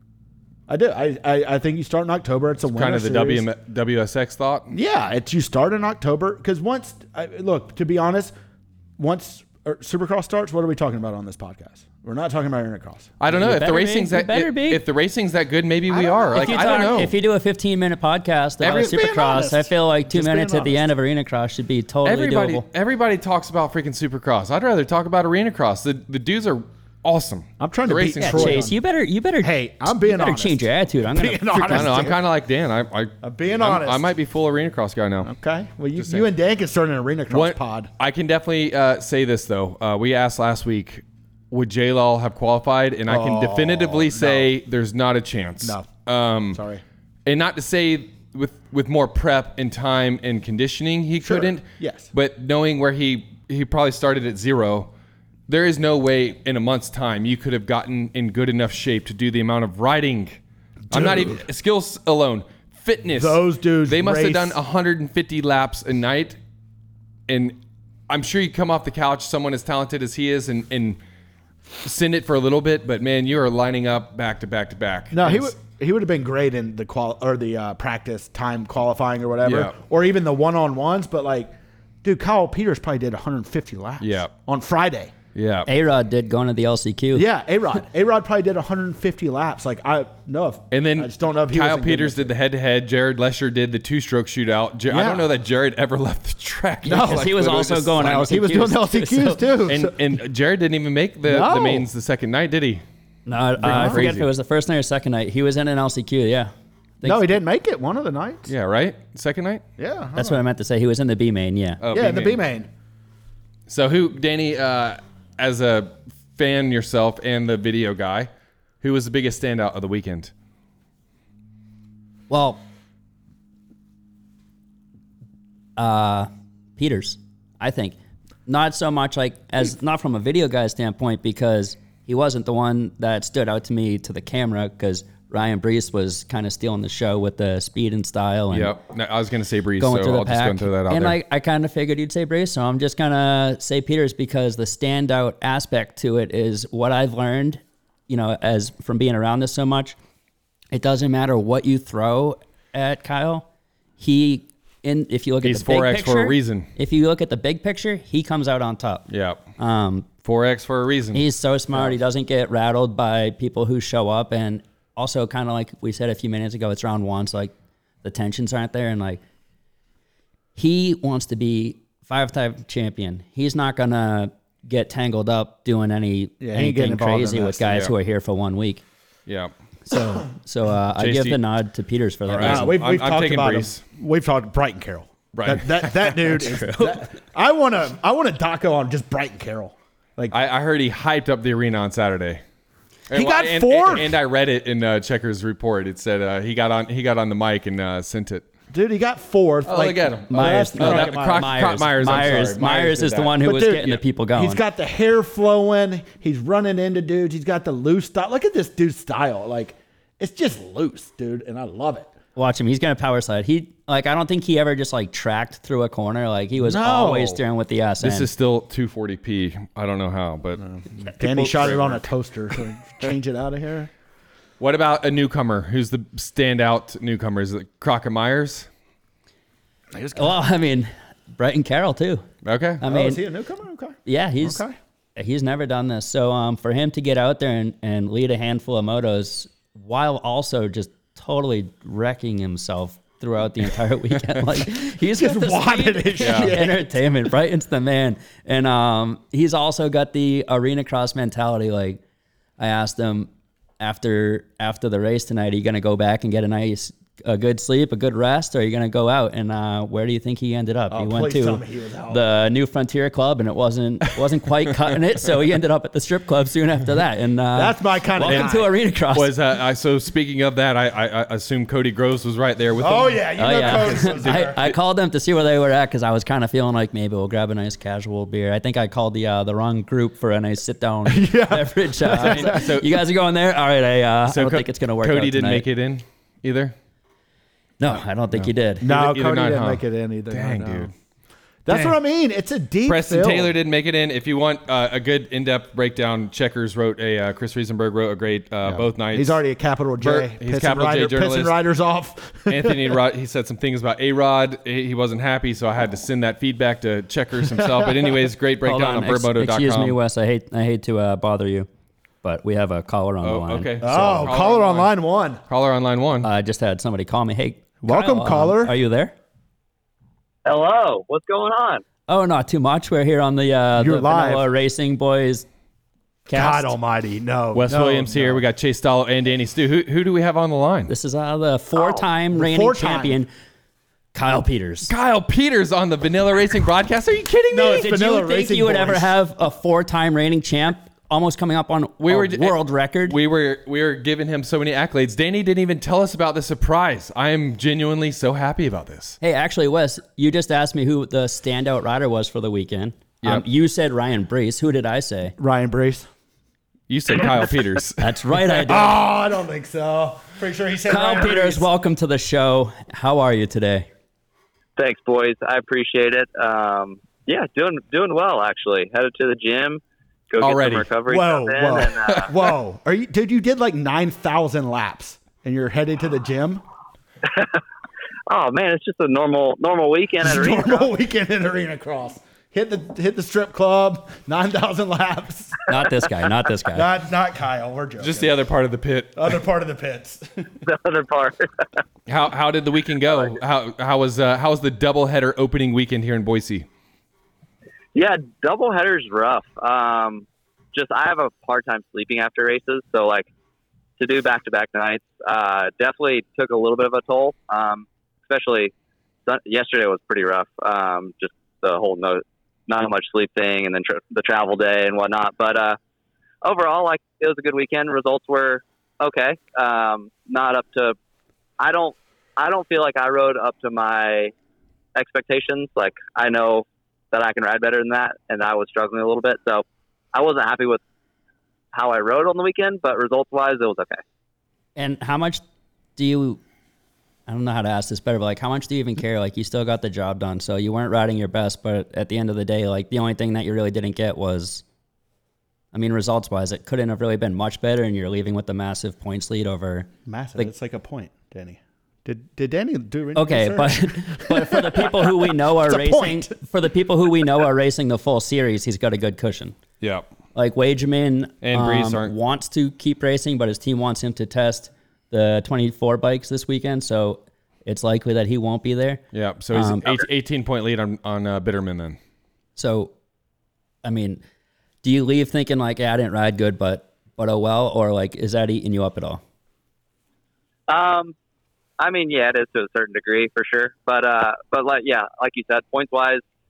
I do. I I, I think you start in October. It's a winter kind of the series. WM, WSX thought. Yeah, it's you start in October because once I, look to be honest, once er, Supercross starts, what are we talking about on this podcast? We're not talking about Arena Cross. I don't know. If the better be. racing's You that better if, be. if the racing's that good, maybe we are. Like you I don't know. If you do a 15 minute podcast about Every- being Supercross, honest. I feel like two Just being minutes at the honest. end of Arena Cross should be totally everybody doable. everybody talks about freaking Supercross. I'd rather talk about Arena Cross. The the dudes are awesome. I'm trying The to beat racing's that cool. Troy Chase, on- you better, you better. Hey, I'm being you better honest. change your attitude. I'm gonna Being freak I don't know. I'm honest, kind of like Dan. I, I I'm Uh, I'm- being honest. I might be full Arena Cross guy now. Okay, well you, saying. you and Dan can start an Arena Cross What- pod. I can definitely uh, say this though. Uh, we asked last week, would Jalal have qualified? And I can definitively say there's not a chance. Oh, No. Um, Sorry. and not to say with with more prep and time and conditioning he couldn't. Yes. But knowing where he he probably started at zero, there is no way in a month's time you could have gotten in good enough shape to do the amount of riding. I'm not even skills alone. Fitness. Those dudes They must have race- done 150 laps a night, and I'm sure you come off the couch, someone as talented as he is, and and send it for a little bit. But man, you are lining up back to back to back. No, he It's- would he would have been great in the qual or the uh, practice time qualifying or whatever, Yeah. or even the one on ones. But like, dude, Kyle Peters probably did 150 laps. Yeah. on Friday. Yeah. A Rod did going to the LCQ. Yeah, A Rod. A Rod probably did 150 laps. Like I know if And then I just don't know if he was Kyle in good Peters nick. did the head to head. Jared Lesher did the two stroke shootout. Jar- I Yeah. don't know that Jared ever left the track. No, Like, he was literally also just going slammed- out. He was doing the LCQs too. And, so- and Jared didn't even make the, the No. mains the second night, did he? No, I- I forget crazy. if it was the first night or second night. He was in an LCQ. Yeah, Think- no, he didn't make it one of the nights. Yeah, right? Second night? Yeah, that's what I meant to say. He was in the B main. Yeah. Oh, yeah, the B-main. B main. So, who, Danny, uh, as a fan yourself and the video guy, who was the biggest standout of the weekend? Well, uh, Peters, I think. Not so much like as not from a video guy standpoint because he wasn't the one that stood out to me to the camera because Ryan Brees was kind of stealing the show with the speed and style and Yep. No, I was going to say Breeze, so going through the I'll just go pack. and throw that out and there. I, I kind of figured you'd say Brace, so I'm just gonna say Peters because the standout aspect to it is what I've learned, you know, as from being around this so much. It doesn't matter what you throw at Kyle, he in if you look He's at the big 4X for picture, a reason. If you look at the big picture, he comes out on top. Yeah. Um, 4X for a reason. he's so smart. He doesn't get rattled by people who show up, and also kind of like we said a few minutes ago, it's round one, so like the tensions aren't there, and like he wants to be five-time champion. He's not gonna get tangled up doing any ain't getting anything involved in crazy with this, guys yeah. who are here for one week. yeah. So, so uh, I JC. give the nod to Peters for that. right. reason. Uh, we've I'm- we've I'm talked taking about Brees. him. We've talked Brighton Carroll. Brighton. That that, that dude is. that- I want to I want a doco on just Brighton Carroll. Like I, I heard he hyped up the arena on Saturday. He got and, fourth. And, and I read it in uh, Checker's report. It said uh, he got on he got on the mic and uh, sent it. dude, he got fourth. Oh, like, look at him. well, Myers, that's no, not that- like Croc- Myers. Croc Myers, I'm Myers, sorry. Myers Myers did is the that. one who But was dude, getting the people going. He's got the hair flowing. He's running into dudes. He's got the loose style. Look at this dude's style. Like it's just loose, dude, and I love it. Watch him. He's gonna power slide. He like I don't think he ever just like tracked through a corner. Like he was No. always staring with the ass This end. is still 240p. I don't know how, but Danny shot it on a toaster. So change it out of here. what about a newcomer? Who's the standout newcomer? Is it Crockett Myers? well, I mean, Brighton Carroll too. Okay. I Oh, mean, is he a newcomer? Okay. yeah, he's Okay. he's never done this. So um, for him to get out there and, and lead a handful of motos while also just totally wrecking himself throughout the entire weekend, like he's Just got the wanted speed. his Yeah. shit. entertainment. Brighton's the man, and um, he's also got the arena cross mentality. Like I asked him after after the race tonight, are you gonna go back and get a nice a good sleep, a good rest, or are you gonna go out? And uh, where do you think he ended up? he went Oh, please to tell me he was out. the New Frontier Club, and it wasn't wasn't quite cutting it, so he ended up at the strip club soon after that. And uh, That's my kind of welcome guy. to arena cross. was uh, I so speaking of that, I, I, I assume Cody Groves was right there with Oh him. yeah, you Oh know yeah, Cody's was there. I, I called them to see where they were at because I was kind of feeling like maybe we'll grab a nice casual beer. I think I called the uh, the wrong group for a nice sit down beverage. Uh, I was like, so- you guys are going there? All right, I, uh, I don't Co- think it's gonna work. Cody out didn't tonight. make it in either. No, I don't think he did. No, Either- either Cody not, didn't huh? make it in either. Dang, no. dude. That's Dang. what I mean. It's a deep. Preston field. Taylor didn't make it in. If you want uh, a good in-depth breakdown, Checkers wrote a uh, Chris Riesenberg wrote a great uh, both nights. He's already a capital J. Bert, he's Pissing capital J rider- pissing journalist. riders off. Anthony Rod, he said some things about A Rod. He he wasn't happy, so I had to send that feedback to Checkers himself. But anyways, great Hold breakdown on, on, ex- birdmoto.com. excuse me, Wes. I hate I hate to uh, bother you, but we have a caller on the Oh, line. okay. So, oh, caller on line one. Caller on line one. I just had somebody call me. Hey, Welcome, Kyle, um, caller. are you there? Hello, what's going on? Oh, not too much. We're here on the uh, You're the live. Vanilla Racing Boys. Cast. God Almighty, no. Wes no, Williams no. here. We got Chase Dollo and Danny Stu. Who, who do we have on the line? This is uh, the four-time reigning Oh, four-time. champion, Kyle Peters. Kyle Peters on the Vanilla Racing broadcast. Are you kidding me? No, it's Did Vanilla you think Racing you would Boys. ever have a four-time reigning champ almost coming up on we a were world record? We were we were giving him so many accolades. Danny didn't even tell us about the surprise. I am genuinely so happy about this. hey, actually, Wes, you just asked me who the standout rider was for the weekend. Yep. Um, you said Ryan Brees. Who did I say? Ryan Brees. You said Kyle Peters. That's right, I did. Oh, I don't think so. Pretty sure he said Kyle Ryan Peters, Brees. welcome to the show. How are you today? Thanks, boys. I appreciate it. Um, yeah, doing doing well actually. Headed to the gym. Go get Already. some recovery. Whoa, stuff in, whoa, And, uh, whoa! Are you, dude? You did like nine thousand laps, and you're headed to the gym. oh man, it's just a normal normal weekend at Arena. Normal weekend in arena cross. Hit the hit the strip club. Nine thousand laps. Not this guy. Not this guy. Not not Kyle. We're joking. Just the other part of the pit. other part of the pits. the other part. How how did the weekend go? How how was uh, how was the doubleheader opening weekend here in Boise? yeah, double headers rough. Um, just I have a hard time sleeping after races, so like to do back to back nights uh, definitely took a little bit of a toll. Um, especially sun- yesterday was pretty rough. Um, just the whole no, not much sleep thing, and then tr the travel day and whatnot. But uh, overall, like it was a good weekend. Results were okay. Um, not up to. I don't. I don't feel like I rode up to my expectations. Like I know that I can ride better than that, and I was struggling a little bit. So I wasn't happy with how I rode on the weekend, but results wise, it was okay. And how much do you? I don't know how to ask this better, but like, how much do you even care? Like, you still got the job done, so you weren't riding your best. But at the end of the day, like, the only thing that you really didn't get was, I mean, results wise, it couldn't have really been much better. And you're leaving with the massive points lead over. Massive. it's like a point, Danny. Did did Danny do any Okay, research? but but for the people who we know are It's a racing, point. for the people who we know are racing the full series, he's got a good cushion. Yeah. Like Wageman And Breeze aren't- wants to keep racing, but his team wants him to test the 24 bikes this weekend, so it's likely that he won't be there. Yeah. So he's Um, eight, 18 point lead on, on uh, Bitterman then. So, I mean, do you leave thinking like, yeah, I didn't ride good, but but oh well, or like, is that eating you up at all? Um, I mean, yeah, it is to a certain degree for sure. But uh, but like yeah, like you said, points wise,